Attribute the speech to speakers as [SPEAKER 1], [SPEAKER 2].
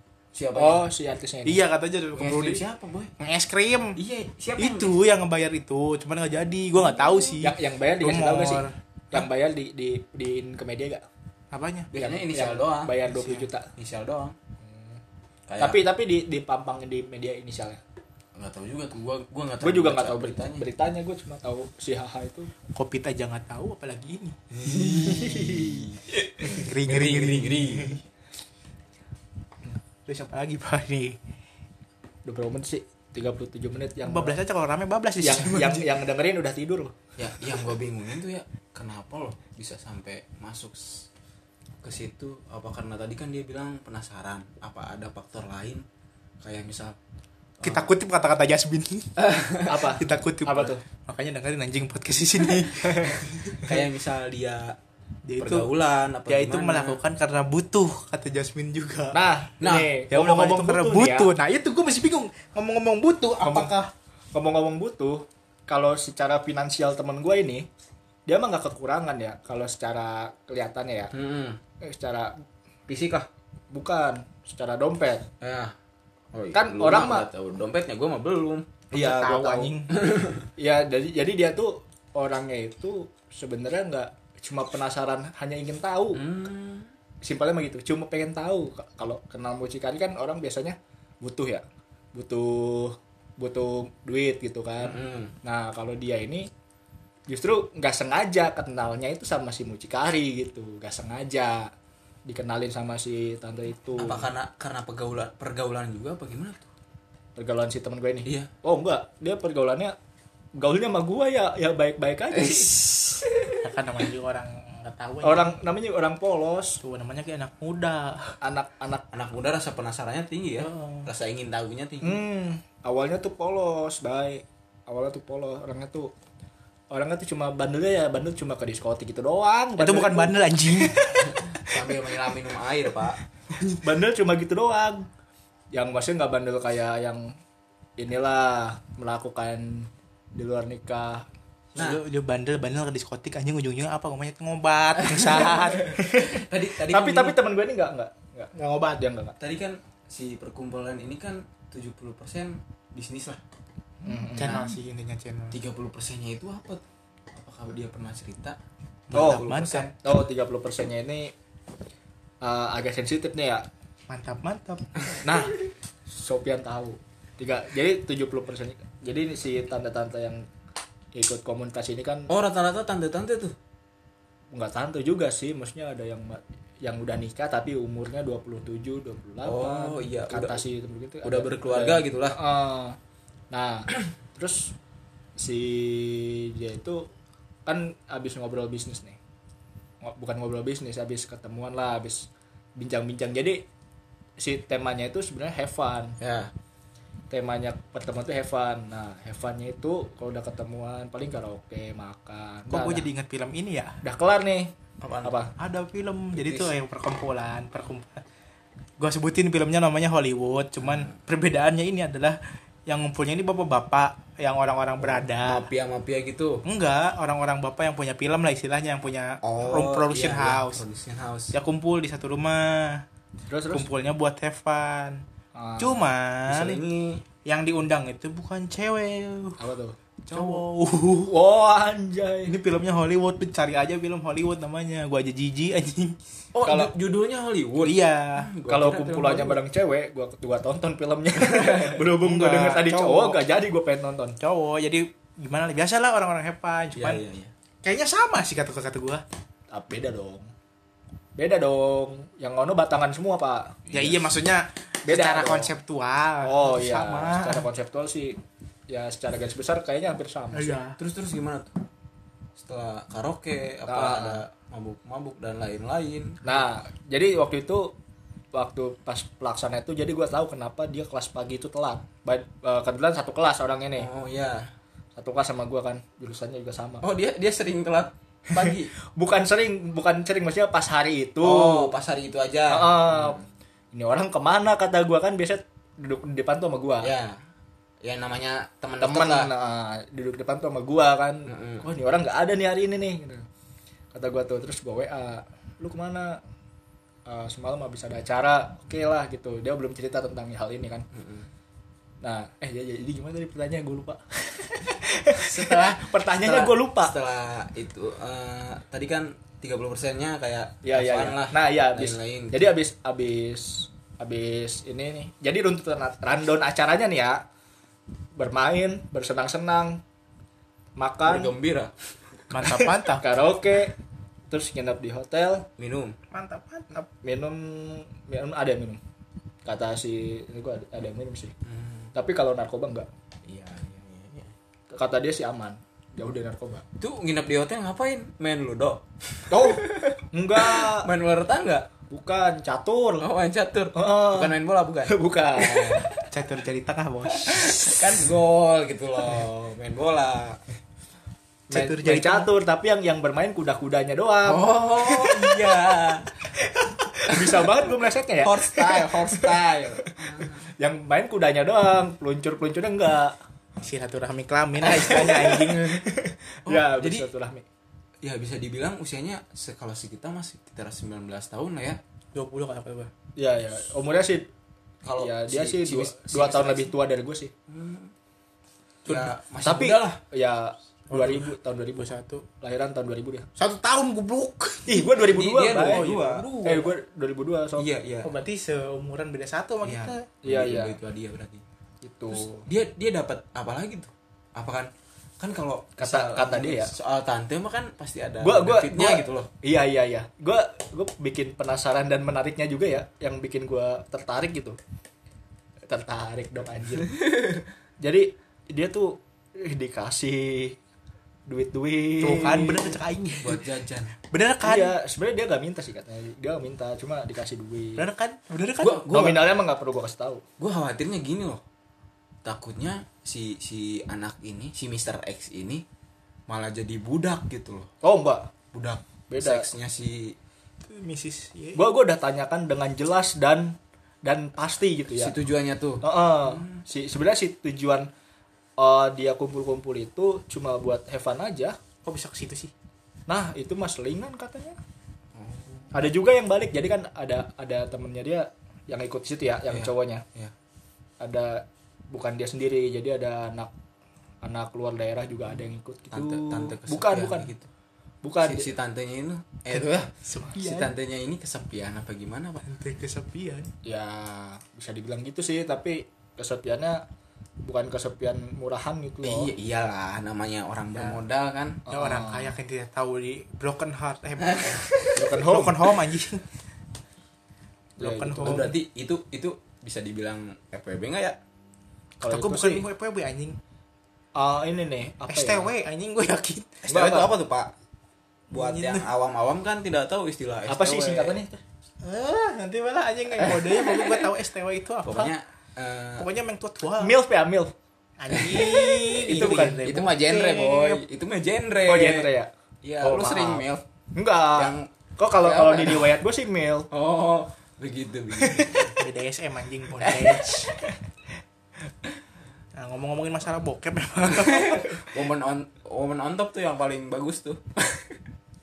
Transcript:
[SPEAKER 1] siapa
[SPEAKER 2] oh si artisnya ini
[SPEAKER 3] Iya katanya udah
[SPEAKER 1] yang
[SPEAKER 3] keburu
[SPEAKER 1] Nge-screen
[SPEAKER 3] di-
[SPEAKER 1] siapa boy
[SPEAKER 3] Nge-es krim
[SPEAKER 1] Iya, siapa yang-
[SPEAKER 3] Itu yang ngebayar itu Cuman gak jadi Gue gak tahu sih
[SPEAKER 2] yang, yang bayar dikasih tau gak sih
[SPEAKER 3] Rumor.
[SPEAKER 2] yang bayar di di diin ke media gak
[SPEAKER 3] Apanya?
[SPEAKER 1] Biasanya
[SPEAKER 2] Yang-
[SPEAKER 1] inisial
[SPEAKER 2] yang
[SPEAKER 1] doang.
[SPEAKER 2] bayar 20 juta
[SPEAKER 1] Inisial doang. Hmm. Kayak-
[SPEAKER 2] tapi tapi di dipampangin di media inisialnya
[SPEAKER 1] nggak tahu juga tuh gua gua nggak tahu.
[SPEAKER 2] gue juga
[SPEAKER 1] baca
[SPEAKER 2] nggak tahu beritanya
[SPEAKER 1] beritanya.
[SPEAKER 2] beritanya gue cuma tahu si haha itu
[SPEAKER 3] Covid aja nggak tahu apalagi ini. ngeri ngeri ngeri. Terus apa lagi Pak ini?
[SPEAKER 2] udah berapa menit sih 37 menit yang
[SPEAKER 3] Bablas aja kalau rame bablas di
[SPEAKER 2] yang
[SPEAKER 3] sini.
[SPEAKER 2] yang yang dengerin udah tidur loh
[SPEAKER 1] Ya, yang gua bingungin tuh ya kenapa loh bisa sampai masuk s- ke situ? Apa karena tadi kan dia bilang penasaran? Apa ada faktor lain? Kayak misal
[SPEAKER 3] Kita kutip kata-kata Jasmine.
[SPEAKER 2] apa
[SPEAKER 3] Kita kutip.
[SPEAKER 2] Apa tuh?
[SPEAKER 3] Makanya dengerin anjing podcast di sini.
[SPEAKER 1] kayak misal dia,
[SPEAKER 3] Dia itu-
[SPEAKER 1] pergaulan apa
[SPEAKER 3] Dia Ya, itu
[SPEAKER 1] gimana.
[SPEAKER 3] melakukan karena butuh kata Jasmine juga.
[SPEAKER 2] nah
[SPEAKER 1] Nah,
[SPEAKER 2] nih,
[SPEAKER 3] ya ngomong-ngomong karena
[SPEAKER 2] butuh, nih ya.
[SPEAKER 3] butuh. Nah, itu gue masih bingung. Ngomong-ngomong butuh apakah
[SPEAKER 2] ngomong-ngomong butuh kalau secara finansial teman gue ini dia mah nggak kekurangan ya kalau secara kelihatannya ya
[SPEAKER 1] Mm-mm.
[SPEAKER 2] eh, secara
[SPEAKER 1] Fisik lah.
[SPEAKER 2] bukan secara dompet
[SPEAKER 1] Ya. Oh, iya.
[SPEAKER 2] Kan
[SPEAKER 1] Lu
[SPEAKER 2] orang mah-
[SPEAKER 1] nggak tahu dompetnya gua mah belum.
[SPEAKER 2] iya
[SPEAKER 3] tahu
[SPEAKER 2] gue tahu
[SPEAKER 3] anjing.
[SPEAKER 2] Iya, jadi jadi dia tuh orangnya itu sebenarnya nggak cuma penasaran, hanya ingin tahu.
[SPEAKER 1] Hmm.
[SPEAKER 2] Simpelnya mah gitu, cuma pengen tahu. K- Kalau kenal mucikari kan orang biasanya butuh ya, butuh butuh duit gitu kan.
[SPEAKER 1] Hmm.
[SPEAKER 2] Nah kalau dia ini justru nggak sengaja kenalnya itu sama si mucikari gitu, nggak sengaja dikenalin sama si tante itu.
[SPEAKER 1] apa karena karena pergaulan pergaulan juga apa gimana tuh
[SPEAKER 2] Pergaulan si teman gue ini.
[SPEAKER 1] iya
[SPEAKER 2] Oh enggak, dia pergaulannya gaulnya sama gua ya ya baik-baik aja sih.
[SPEAKER 3] Ya kan namanya juga orang nggak tahu. ya.
[SPEAKER 2] orang namanya orang polos
[SPEAKER 3] tuh namanya kayak anak muda.
[SPEAKER 2] anak-anak
[SPEAKER 1] anak muda rasa penasarannya tinggi ya
[SPEAKER 3] Oh.
[SPEAKER 1] rasa ingin tahunya tinggi
[SPEAKER 2] hmm, awalnya tuh polos baik awalnya tuh polos orangnya tuh orangnya tuh cuma bandelnya ya bandel cuma ke diskotik gitu doang
[SPEAKER 3] Itu bukan bandel anjing.
[SPEAKER 1] sambil menyelam minum air pak
[SPEAKER 2] bandel cuma gitu doang yang maksudnya nggak bandel kayak yang inilah melakukan di luar nikah
[SPEAKER 3] Nah, lu, lu bandel bandel ke diskotik anjing ujung-ujungnya apa ngomongnya itu ngobat, pingsan.
[SPEAKER 1] tadi tadi
[SPEAKER 2] tapi
[SPEAKER 1] kan
[SPEAKER 2] tapi
[SPEAKER 1] gini,
[SPEAKER 2] teman gue ini nggak nggak nggak nggak ngobat dia nggak nggak
[SPEAKER 1] tadi kan si perkumpulan ini kan 70% bisnis lah
[SPEAKER 3] channel sih intinya channel.
[SPEAKER 1] 30 persennya itu apa tuh? apakah dia pernah cerita
[SPEAKER 2] Oh,
[SPEAKER 1] 30%.
[SPEAKER 3] mantap.
[SPEAKER 2] oh 30 persennya ini eh, agak sensitif nih ya
[SPEAKER 3] Mantap, mantap.
[SPEAKER 2] nah Sopian tahu tiga jadi 70 persen jadi ini si tanda-tanda yang ikut komunitas ini kan
[SPEAKER 1] Oh rata-rata tante-tante tuh.
[SPEAKER 2] nggak tante juga sih maksudnya ada yang ma- yang udah nikah tapi umurnya 27 28
[SPEAKER 1] Oh, iya,
[SPEAKER 2] kata
[SPEAKER 1] udah-
[SPEAKER 2] si temen gitu
[SPEAKER 1] udah berkeluarga gitu lah.
[SPEAKER 2] Heeh. nah terus si dia itu kan abis ngobrol bisnis nih Ngo- bukan ngobrol bisnis abis ketemuan lah abis bincang-bincang jadi si temanya itu sebenarnya have fun
[SPEAKER 1] Ya.
[SPEAKER 2] temanya pertemuan itu have fun nah have funnya itu kalau udah ketemuan paling karaoke makan
[SPEAKER 3] Kok
[SPEAKER 2] Udah,
[SPEAKER 3] gue
[SPEAKER 2] dah.
[SPEAKER 3] jadi inget film ini ya?
[SPEAKER 2] udah kelar nih
[SPEAKER 1] Apaan?
[SPEAKER 2] apa
[SPEAKER 3] Ada film, jadi tuh yang perkumpulan, perkumpulan. Gue sebutin filmnya namanya Hollywood, cuman perbedaannya ini adalah yang ngumpulnya ini bapak-bapak, yang orang-orang berada.
[SPEAKER 1] Mafia-mafia gitu.
[SPEAKER 3] Enggak, orang-orang bapak yang punya film lah istilahnya, yang punya room Oh, production
[SPEAKER 1] iya, iya,
[SPEAKER 3] house.
[SPEAKER 1] Production house.
[SPEAKER 3] Ya kumpul di satu rumah,
[SPEAKER 2] terus terus
[SPEAKER 3] kumpulnya buat have fun.
[SPEAKER 2] Ah,
[SPEAKER 3] Cuman
[SPEAKER 1] Diselingi.
[SPEAKER 3] yang diundang itu bukan cewek,
[SPEAKER 2] apa tuh
[SPEAKER 3] cowok.
[SPEAKER 2] oh anjay
[SPEAKER 3] Ini filmnya Hollywood, tuh cari aja film Hollywood namanya. Gua aja jijik anjing.
[SPEAKER 1] Oh,
[SPEAKER 2] Kalau-
[SPEAKER 1] ju- judulnya Hollywood.
[SPEAKER 3] Iya.
[SPEAKER 1] Gua
[SPEAKER 2] kalau
[SPEAKER 1] kira
[SPEAKER 2] kumpulannya
[SPEAKER 1] film
[SPEAKER 2] bareng cewek gua gua tonton filmnya berhubung gua
[SPEAKER 3] Enggak,
[SPEAKER 2] denger tadi cowok
[SPEAKER 3] cowok.
[SPEAKER 2] gak jadi gua pengen nonton
[SPEAKER 3] Cowok, jadi gimana nih? Biasalah orang-orang hepan,
[SPEAKER 1] Iya,
[SPEAKER 3] cuman
[SPEAKER 1] iya, iya.
[SPEAKER 3] kayaknya sama sih kata-kata gua.
[SPEAKER 2] ah, beda dong beda dong yang ono batangan semua pak
[SPEAKER 3] Ya iya maksudnya
[SPEAKER 2] Beda
[SPEAKER 3] secara
[SPEAKER 2] dong.
[SPEAKER 3] konseptual
[SPEAKER 2] oh iya
[SPEAKER 3] sama.
[SPEAKER 2] secara konseptual sih ya secara garis besar kayaknya hampir sama sih.
[SPEAKER 3] Iya.
[SPEAKER 1] Terus terus gimana tuh? Setelah karaoke apa
[SPEAKER 2] Nah.
[SPEAKER 1] ada mabuk-mabuk dan lain-lain.
[SPEAKER 2] Nah, jadi waktu itu waktu pas pelaksana itu jadi gua tahu kenapa dia kelas pagi itu telat. Ba- eh, kebetulan satu kelas orang ini.
[SPEAKER 1] Oh iya.
[SPEAKER 2] Satu kelas sama gua kan, jurusannya juga sama.
[SPEAKER 1] Oh dia dia sering telat pagi.
[SPEAKER 2] Bukan sering, bukan sering maksudnya pas hari itu.
[SPEAKER 1] oh, pas hari itu aja.
[SPEAKER 2] Heeh. Ini orang kemana kata gua kan biasa duduk di depan tuh sama gua.
[SPEAKER 1] Ya. Ya namanya teman
[SPEAKER 2] temen
[SPEAKER 1] lah.
[SPEAKER 2] nah, duduk depan tuh sama gua kan
[SPEAKER 1] Mm-mm.
[SPEAKER 2] wah ini orang nggak ada nih hari ini nih gitu. kata gua tuh terus gua wa lu kemana "Eh, semalam habis ada acara oke lah gitu dia belum cerita tentang hal ini kan nah eh ya, jadi gimana tadi pertanyaan gua lupa
[SPEAKER 1] Setelah
[SPEAKER 2] pertanyaannya
[SPEAKER 1] setelah-
[SPEAKER 2] gua lupa
[SPEAKER 1] Setelah itu eh, tadi kan 30 persennya kayak
[SPEAKER 2] ya ya,
[SPEAKER 1] apaan
[SPEAKER 2] ya.
[SPEAKER 1] lah,
[SPEAKER 2] nah ya habis
[SPEAKER 1] lain-lain.
[SPEAKER 2] jadi habis habis habis ini nih jadi runtutan rundown acaranya nih ya bermain bersenang-senang makan
[SPEAKER 1] gembira
[SPEAKER 3] Mantap mantap.
[SPEAKER 2] karaoke terus nginep di hotel
[SPEAKER 1] minum.
[SPEAKER 3] mantap mantap.
[SPEAKER 2] minum minum ada yang minum kata si ini gua ada, ada yang minum sih tapi kalau narkoba enggak
[SPEAKER 1] Hmm, Iya, iya, iya, iya.
[SPEAKER 2] kata dia sih aman jauh dari narkoba
[SPEAKER 1] Itu nginep di hotel ngapain? Main ludo.
[SPEAKER 2] oh enggak
[SPEAKER 1] Main ular tangga.
[SPEAKER 2] bukan catur
[SPEAKER 1] Oh, main catur.
[SPEAKER 2] Oh.
[SPEAKER 1] Bukan main bola bukan.
[SPEAKER 2] bukan
[SPEAKER 3] Catur jari tengah, Bos.
[SPEAKER 1] kan gol gitu loh, main bola.
[SPEAKER 2] catur
[SPEAKER 3] Catur
[SPEAKER 2] jadi
[SPEAKER 3] jari tengah.
[SPEAKER 2] catur tapi yang yang bermain kuda-kudanya doang
[SPEAKER 1] Oh iya.
[SPEAKER 2] bisa banget gue melesetnya ya
[SPEAKER 1] Horse style, horse style.
[SPEAKER 2] yang main kudanya doang peluncur peluncurnya enggak
[SPEAKER 3] Silaturahmi kelamin lah istilahnya anjing.
[SPEAKER 1] Oh,
[SPEAKER 2] ya
[SPEAKER 1] jadi-
[SPEAKER 2] jadi silaturahmi
[SPEAKER 1] Ya bisa dibilang usianya se- kalau si kita masih sekitar 19 tahun lah ya.
[SPEAKER 3] 20 kata gua.
[SPEAKER 2] ya ya umurnya sih
[SPEAKER 1] Kalau
[SPEAKER 2] ya dia
[SPEAKER 1] si- si-
[SPEAKER 2] sih dua,
[SPEAKER 1] si-
[SPEAKER 2] dua
[SPEAKER 1] si-
[SPEAKER 2] tahun
[SPEAKER 1] si-
[SPEAKER 2] lebih tua dari gue sih
[SPEAKER 1] Ya, masih
[SPEAKER 2] tapi
[SPEAKER 1] muda lah.
[SPEAKER 2] ya
[SPEAKER 1] Oh, iya.
[SPEAKER 2] 2000 tahun
[SPEAKER 3] 21.
[SPEAKER 2] 2000 lahiran tahun 2000 dia Iya,
[SPEAKER 3] Satu tahun goblok.
[SPEAKER 2] ih gue 2002
[SPEAKER 1] Dia- dia
[SPEAKER 2] Bay.
[SPEAKER 1] 2002.
[SPEAKER 2] eh gue 2002 soalnya
[SPEAKER 1] Oh, Iya, iya.
[SPEAKER 3] Oh, berarti seumuran beda satu sama
[SPEAKER 1] Iya,
[SPEAKER 3] kita.
[SPEAKER 2] Iya,
[SPEAKER 1] lebih-
[SPEAKER 2] iya.
[SPEAKER 1] lebih tua dia berarti.
[SPEAKER 2] gitu
[SPEAKER 1] Dia dia dapat apa lagi tuh? Apa kan kan kalau
[SPEAKER 2] Kata-
[SPEAKER 1] misal-
[SPEAKER 2] kata dia ya.
[SPEAKER 1] soal tante mah kan pasti ada
[SPEAKER 2] gue gue
[SPEAKER 1] benefitnya gitu loh.
[SPEAKER 2] iya iya iya gue gue bikin penasaran dan menariknya juga ya yang bikin gue tertarik gitu tertarik dong anjir jadi dia tuh eh, dikasih duit duit
[SPEAKER 3] Tuh kan bener kecek aing.
[SPEAKER 1] Buat jajan.
[SPEAKER 3] Bener kan?
[SPEAKER 2] iya sebenarnya dia gak minta sih katanya dia gak minta cuma dikasih duit
[SPEAKER 3] Bener kan? Bener kan?
[SPEAKER 1] Gua-
[SPEAKER 2] nominalnya emang gak perlu gue kasih tahu
[SPEAKER 1] gue khawatirnya gini loh takutnya si si anak ini si Mr. X ini malah jadi budak gitu loh
[SPEAKER 2] oh enggak
[SPEAKER 1] budak
[SPEAKER 2] Beda.
[SPEAKER 1] seksnya si
[SPEAKER 3] Mrs. Ye.
[SPEAKER 2] gua gua udah tanyakan dengan jelas dan dan pasti gitu ya
[SPEAKER 1] si tujuannya tuh
[SPEAKER 2] Heeh.
[SPEAKER 3] Hmm.
[SPEAKER 2] si sebenarnya si tujuan eh, dia kumpul-kumpul itu cuma buat have fun aja
[SPEAKER 3] Kok bisa ke situ sih?
[SPEAKER 2] nah itu mas selingan katanya
[SPEAKER 1] Oh.
[SPEAKER 2] ada juga yang balik jadi kan ada ada temennya dia yang ikut situ ya yang
[SPEAKER 1] Iya.
[SPEAKER 2] cowoknya
[SPEAKER 1] ya
[SPEAKER 2] ada bukan dia sendiri jadi ada anak anak luar daerah juga ada yang ikut gitu
[SPEAKER 1] tante tante kesepian
[SPEAKER 2] bukan bukan
[SPEAKER 1] gitu
[SPEAKER 2] bukan
[SPEAKER 1] si, si tantenya ini eh tuh si
[SPEAKER 3] Sepian.
[SPEAKER 1] tantenya ini kesepian apa
[SPEAKER 2] Oh.
[SPEAKER 1] gimana pak
[SPEAKER 3] Nanti kesepian.
[SPEAKER 2] ya bisa dibilang gitu sih tapi kesepiannya bukan kesepian murahan gitu loh
[SPEAKER 1] Iya, iyalah namanya
[SPEAKER 2] Iya.
[SPEAKER 1] orang bermodal kan.
[SPEAKER 3] Ya orang
[SPEAKER 2] Oh.
[SPEAKER 3] kaya kan tidak tahu di broken heart eh
[SPEAKER 2] broken home
[SPEAKER 3] broken home anjing.
[SPEAKER 2] Ya,
[SPEAKER 3] Broken
[SPEAKER 2] gitu.
[SPEAKER 1] Oh,
[SPEAKER 3] home.
[SPEAKER 1] berarti itu itu bisa dibilang FPB nggak ya?
[SPEAKER 2] Kalau
[SPEAKER 3] Kata gue
[SPEAKER 2] itu
[SPEAKER 3] bukan
[SPEAKER 2] sih-
[SPEAKER 3] bingung FWB anjing.
[SPEAKER 2] Ah, ini nih apa ya?
[SPEAKER 3] STW anjing gue yakin.
[SPEAKER 1] STW
[SPEAKER 2] Nggak,
[SPEAKER 1] itu
[SPEAKER 2] Pak.
[SPEAKER 1] apa tuh Pak? Buat
[SPEAKER 3] Ini.
[SPEAKER 1] yang awam-awam kan tidak tahu istilah STW.
[SPEAKER 2] apa sih singkatannya
[SPEAKER 3] Ah, nanti malah anjing kayak kodenya baru gue tahu STW itu apa.
[SPEAKER 1] Pokoknya eh,
[SPEAKER 3] pokoknya meng tua tua.
[SPEAKER 2] milf ya milf
[SPEAKER 3] Anjing. gitu,
[SPEAKER 2] Itu bukan-
[SPEAKER 1] itu mah genre boy, itu mah genre.
[SPEAKER 2] oh genre ya
[SPEAKER 1] Iya,
[SPEAKER 2] Oh,
[SPEAKER 1] lu
[SPEAKER 2] maaf.
[SPEAKER 1] sering milf.
[SPEAKER 2] enggak
[SPEAKER 1] Yang-
[SPEAKER 2] kok kalau
[SPEAKER 1] yang
[SPEAKER 2] kalau
[SPEAKER 1] apa?
[SPEAKER 2] di riwayat gue sih milf
[SPEAKER 1] Oh, begitu begitu.
[SPEAKER 3] BDSM anjing bondage. Nah, ngomong-ngomongin masalah bokep memang
[SPEAKER 1] woman on woman on top tuh yang paling bagus tuh.